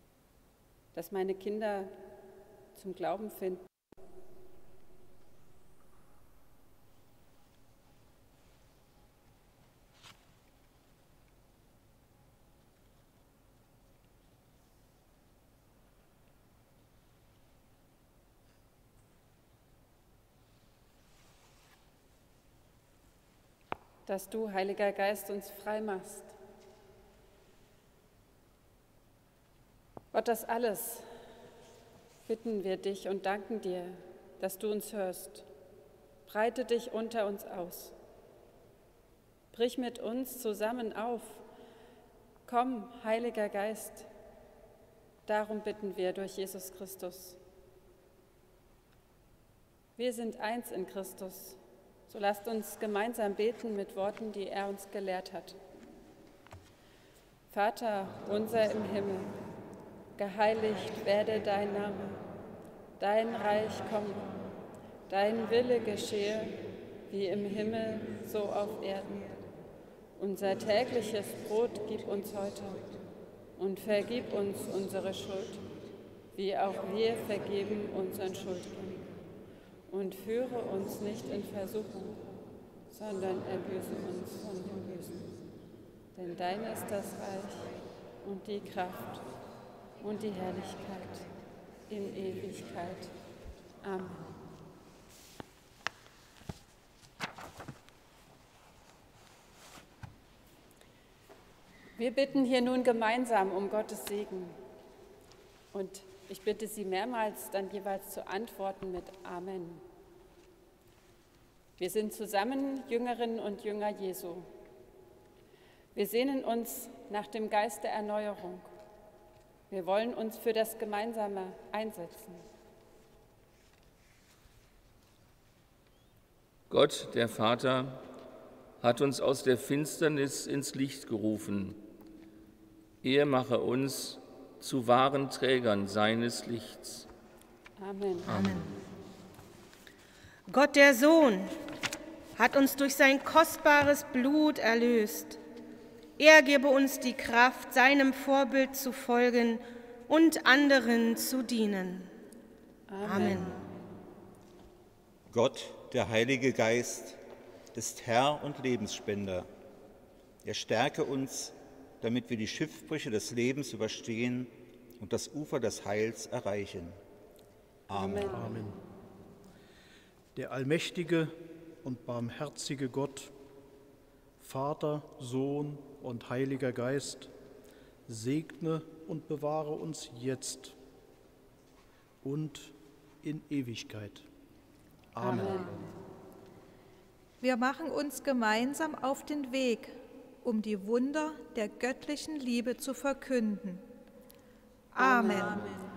Dass meine Kinder zum Glauben finden. Dass du, Heiliger Geist, uns frei machst. Gott, das alles bitten wir dich und danken dir, dass du uns hörst. Breite dich unter uns aus. Brich mit uns zusammen auf. Komm, Heiliger Geist. Darum bitten wir durch Jesus Christus. Wir sind eins in Christus. So lasst uns gemeinsam beten mit Worten, die er uns gelehrt hat. Vater unser im Himmel, geheiligt werde dein Name, dein Reich komme, dein Wille geschehe, wie im Himmel, so auf Erden. Unser tägliches Brot gib uns heute und vergib uns unsere Schuld, wie auch wir vergeben unseren Schuldgern. Und führe uns nicht in Versuchung, sondern erlöse uns von dem Bösen. Denn dein ist das Reich und die Kraft und die Herrlichkeit in Ewigkeit. Amen. Wir bitten hier nun gemeinsam um Gottes Segen. Und ich bitte Sie mehrmals dann jeweils zu antworten mit Amen. Wir sind zusammen Jüngerinnen und Jünger Jesu. Wir sehnen uns nach dem Geist der Erneuerung. Wir wollen uns für das Gemeinsame einsetzen. Gott, der Vater, hat uns aus der Finsternis ins Licht gerufen. Er mache uns zu wahren Trägern seines Lichts. Amen. Amen. Gott der Sohn hat uns durch sein kostbares Blut erlöst. Er gebe uns die Kraft, seinem Vorbild zu folgen und anderen zu dienen. Amen. Amen. Gott, der Heilige Geist, ist Herr und Lebensspender. Er stärke uns, damit wir die Schiffbrüche des Lebens überstehen und das Ufer des Heils erreichen. Amen. Amen. Der allmächtige und barmherzige Gott, Vater, Sohn und Heiliger Geist, segne und bewahre uns jetzt und in Ewigkeit. Amen. Amen. Wir machen uns gemeinsam auf den Weg, um die Wunder der göttlichen Liebe zu verkünden. Amen. Amen.